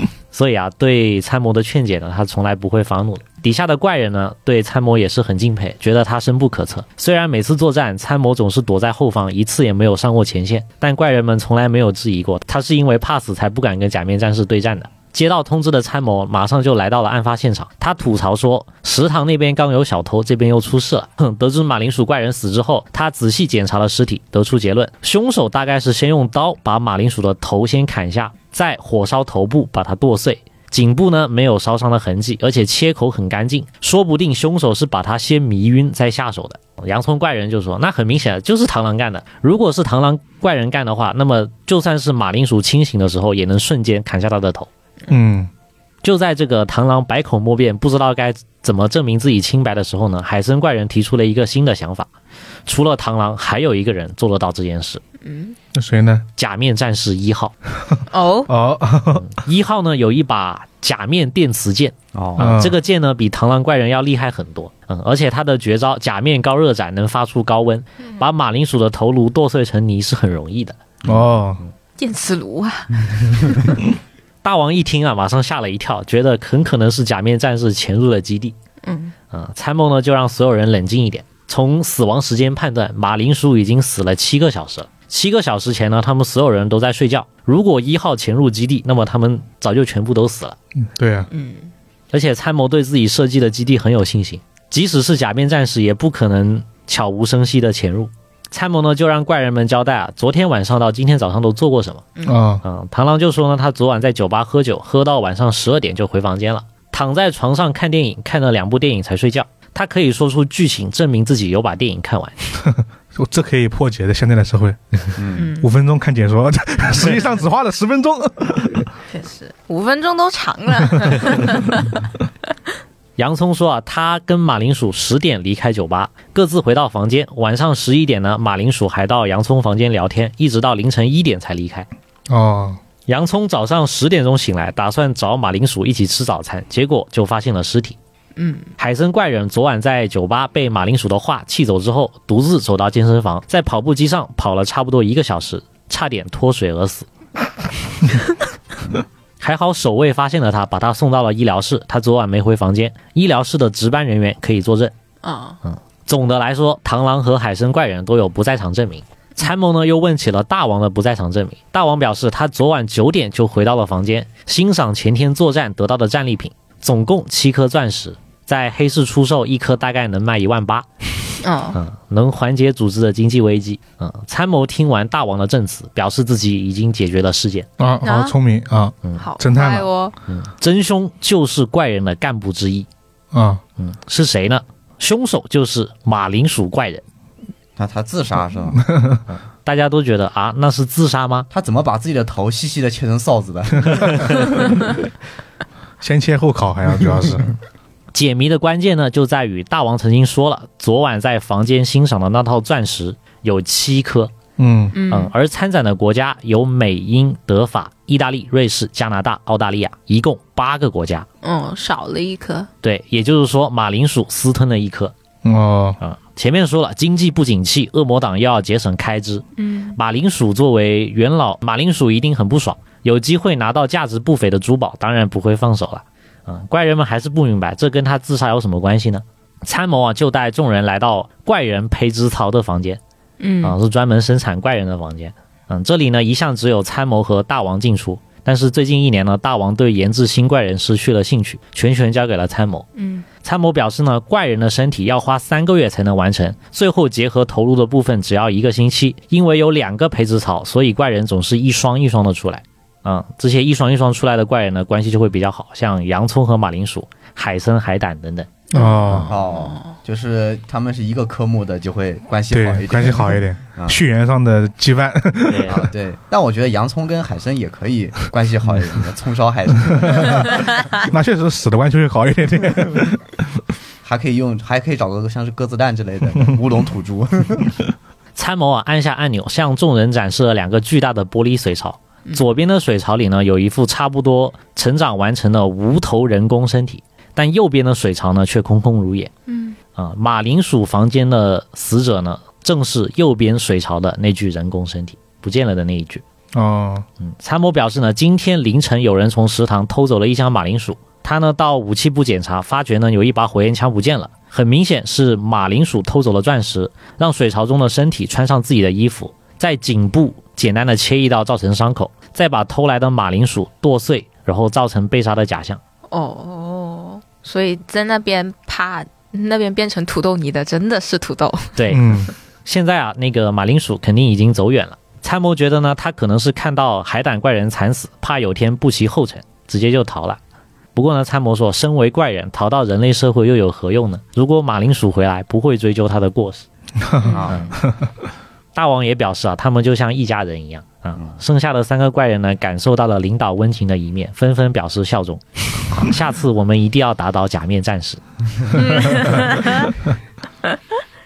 所以啊，对参谋的劝解呢，他从来不会发怒的。底下的怪人呢，对参谋也是很敬佩，觉得他深不可测。虽然每次作战，参谋总是躲在后方，一次也没有上过前线，但怪人们从来没有质疑过他是因为怕死才不敢跟假面战士对战的。接到通知的参谋马上就来到了案发现场，他吐槽说：“食堂那边刚有小偷，这边又出事了。”哼，得知马铃薯怪人死之后，他仔细检查了尸体，得出结论：凶手大概是先用刀把马铃薯的头先砍下，再火烧头部把它剁碎。颈部呢没有烧伤的痕迹，而且切口很干净，说不定凶手是把他先迷晕再下手的。洋葱怪人就说：“那很明显就是螳螂干的。如果是螳螂怪人干的话，那么就算是马铃薯清醒的时候，也能瞬间砍下他的头。”嗯，就在这个螳螂百口莫辩，不知道该怎么证明自己清白的时候呢，海参怪人提出了一个新的想法：除了螳螂，还有一个人做得到这件事那谁呢——假面战士一号。哦，哦，一号呢有一把假面电磁剑，哦啊、嗯这个剑呢比螳螂怪人要厉害很多，嗯，而且它的绝招假面高热斩能发出高温，把马铃薯的头颅剁碎成泥是很容易的。哦，电磁炉啊，大王一听啊，马上吓了一跳，觉得很可能是假面战士潜入了基地。嗯，嗯，参谋呢就让所有人冷静一点。从死亡时间判断，马铃薯已经死了七个小时了。七个小时前呢，他们所有人都在睡觉。如果一号潜入基地，那么他们早就全部都死了。嗯对啊，而且参谋对自己设计的基地很有信心，即使是假面战士也不可能悄无声息的潜入。参谋呢就让怪人们交代啊，昨天晚上到今天早上都做过什么。哦，嗯，螳螂就说呢，他昨晚在酒吧喝酒，喝到晚上十二点就回房间了，躺在床上看电影，看了两部电影才睡觉。他可以说出剧情，证明自己有把电影看完。我这可以破解的，现在的社会，嗯五分钟看解 说，实际上只花了十分钟。确实，五分钟都长 了。洋葱说啊，他跟马铃薯十点离开酒吧，各自回到房间。晚上十一点呢，马铃薯还到洋葱房间聊天，一直到凌晨一点才离开。哦，洋葱早上十点钟醒来，打算找马铃薯一起吃早餐，结果就发现了尸体。嗯，海参怪人昨晚在酒吧被马铃薯的话气走之后，独自走到健身房，在跑步机上跑了差不多一个小时，差点脱水而死。 还好守卫发现了他，把他送到了医疗室。他昨晚没回房间，医疗室的值班人员可以作证。啊，总的来说，螳螂和海参怪人都有不在场证明。参谋呢又问起了大王的不在场证明。大王表示，他昨晚九点就回到了房间，欣赏前天作战得到的战利品，总共七颗钻石，在黑市出售一颗大概能卖一万八，哦，嗯，能缓解组织的经济危机。嗯，参谋听完大王的证词，表示自己已经解决了事件，啊，啊好聪明啊好侦探快嘛哦，真凶就是怪人的干部之一，啊！是谁呢？凶手就是马铃薯怪人。那他自杀是吧？大家都觉得啊，那是自杀吗？他怎么把自己的头细细的切成臊子的？先切后烤，还要主 要是解谜的关键呢，就在于大王曾经说了，昨晚在房间欣赏的那套钻石有七颗，嗯嗯，而参展的国家有美、英、德、法、意大利、瑞士、加拿大、澳大利亚，一共八个国家。嗯，少了一颗，对，也就是说，马铃薯私吞了一颗哦，啊、前面说了，经济不景气，恶魔党又要节省开支。嗯，马铃薯作为元老，马铃薯一定很不爽。有机会拿到价值不菲的珠宝，当然不会放手了。嗯，怪人们还是不明白，这跟他自杀有什么关系呢？参谋啊，就带众人来到怪人裴之曹的房间。嗯啊，是专门生产怪人的房间。嗯，这里呢一向只有参谋和大王进出，但是最近一年呢，大王对研制新怪人失去了兴趣，全权交给了参谋。嗯参谋表示呢，怪人的身体要花三个月才能完成，最后结合投入的部分只要一个星期。因为有两个培植草，所以怪人总是一双一双的出来。嗯，这些一双一双出来的怪人呢，关系就会比较好，像洋葱和马铃薯、海参、海胆等等。 哦，哦，就是他们是一个科目的，就会关系好一对，点，关系好一点 啊，血缘上的羁 绊，对啊。对，但我觉得洋葱跟海参也可以关系好一点，葱烧海参 那确实死的弯曲会好一点点。还可以用，还可以找个像是鸽子蛋之 类的乌龙土猪。参谋啊按下按钮，向众人展示了两个巨大的玻璃水槽。左边的水槽里呢，有一副差不多成长完成的无头人工身体，但右边的水槽呢却空空如也。嗯啊、马铃薯房间的死者呢，正是右边水槽的那具人工身体不见了的那一具。哦，嗯，参谋表示呢，今天凌晨有人从食堂偷走了一箱马铃薯，他呢到武器部检查，发觉呢有一把火焰枪不见了，很明显是马铃薯偷走了钻石，让水槽中的身体穿上自己的衣服，在颈部简单的切一刀造成伤口，再把偷来的马铃薯剁碎，然后造成被杀的假象。哦，所以在那边怕那边变成土豆泥的真的是土豆， 对， 嗯，现在啊，那个马铃薯肯定已经走远了。参谋觉得呢，他可能是看到海胆怪人惨死，怕有天不其后尘，直接就逃了。不过呢，参谋说，身为怪人，逃到人类社会又有何用呢？如果马铃薯回来，不会追究他的过失。啊，大王也表示啊，他们就像一家人一样啊。剩下的三个怪人呢，感受到了领导温情的一面，纷纷表示效忠。啊下次我们一定要打倒假面战士。